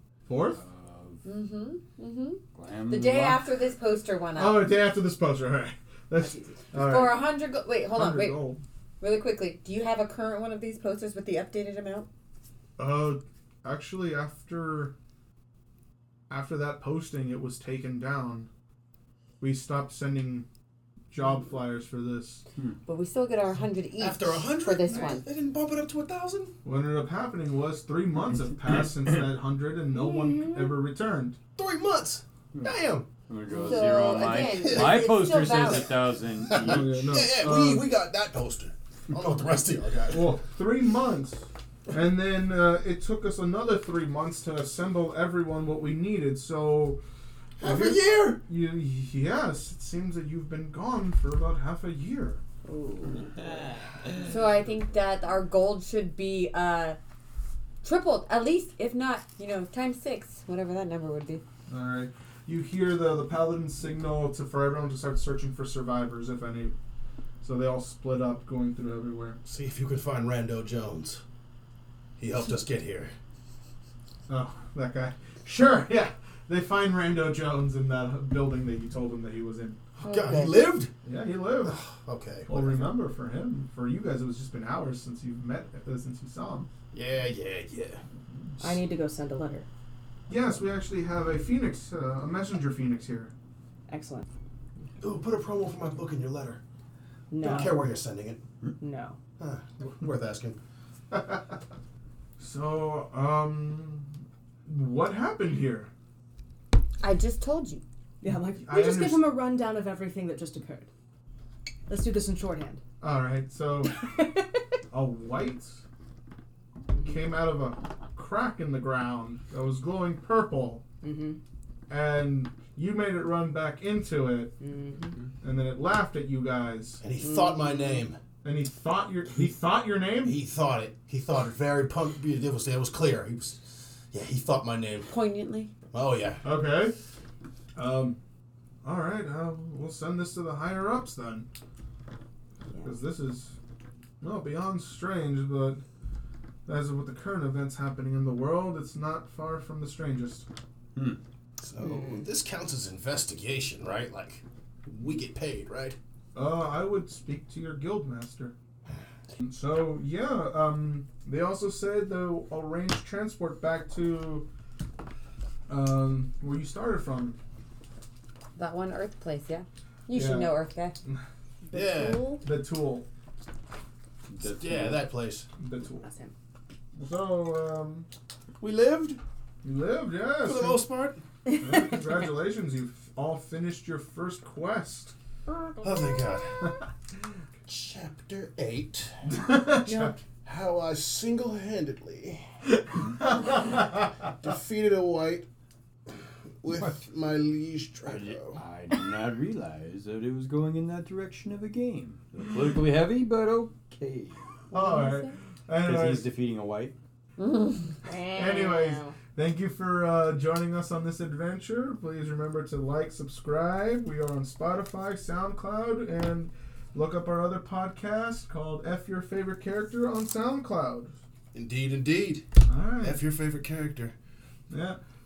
fourth. of Mm-hmm. Mm-hmm. Mm, Glam. The day Rock. after this poster went up. Oh, the day after this poster. All right. That's, That's easy. all For right. a hundred. Go- wait, hold on. 100 Wait, Oh, gold. really quickly. Do you have a current one of these posters with the updated amount? Uh, actually, after after that posting, it was taken down. We stopped sending job flyers for this. But we still get our 100 each After a hundred, for this one. They didn't bump it up to a thousand. What ended up happening was three months have passed since that hundred, and no Mm-hmm. one ever returned. Three months. Hmm. Damn. I'm gonna go So, zero on mine. again, it's- My it's poster still says a thousand. Oh, each. Yeah, yeah, we, we got that poster. I don't know what the rest of y'all got. Um, Well, three months, and then uh, it took us another three months to assemble everyone what we needed. So Half a year. You, yes, it seems that you've been gone for about half a year. So I think that our gold should be uh, tripled, at least, if not, you know, times six, whatever that number would be. All right. You hear the the paladin signal to for everyone to start searching for survivors, if any. So they all split up, going through everywhere. See if you can find Rando Jones. He helped us get here. Oh, that guy. Sure, yeah. They find Rando Jones in that building that you told him that he was in. Oh, God, he lived? Yeah, he lived. Okay. Well, remember for him, for you guys, it was just been hours since you met, uh, since you saw him. Yeah, yeah, yeah. I need to go send a letter. Yes, we actually have a phoenix, uh, a messenger phoenix here. Excellent. Ooh, put a promo for my book in your letter. No. Don't care where you're sending it. No. Huh, w- worth asking. So, um, what happened here? I just told you. Yeah, like I we just give underst- him a rundown of everything that just occurred. Let's do this in shorthand. All right, so a white came out of a crack in the ground that was glowing purple, Mm-hmm. and you made it run back into it, and then it laughed at you guys. And he thought my name. And he thought your he thought your name. He thought it. He thought it very punk. It was, it was clear. He was, yeah, he thought my name. Poignantly. Oh, yeah. Okay. Um. All right. Uh, we'll send this to the higher ups then, because this is well beyond strange, but. As with the current events happening in the world, it's not far from the strangest. So, this counts as investigation, right? Like, we get paid, right? Uh, I would speak to your guildmaster. So yeah, um, they also said they'll arrange transport back to um, where you started from. That one Earth place, yeah? You Yeah. should know Earth guy. yeah. The tool. Yeah, that place. The tool. That's him. So um, We lived, you lived, yes. for the most part. Yeah, congratulations, you've all finished your first quest. Oh, thank God. Chapter 8 Chuck. How I single handedly defeated a white with my liege Draco. I did not realize that it was going in that direction of the game. Politically heavy, but okay. All right. Because he's Anyways, defeating a white. anyways, Thank you for uh, joining us on this adventure. Please remember to like, subscribe. We are on Spotify, SoundCloud, and look up our other podcast called F Your Favorite Character on SoundCloud. Indeed, indeed. All right. F your favorite character. Yeah.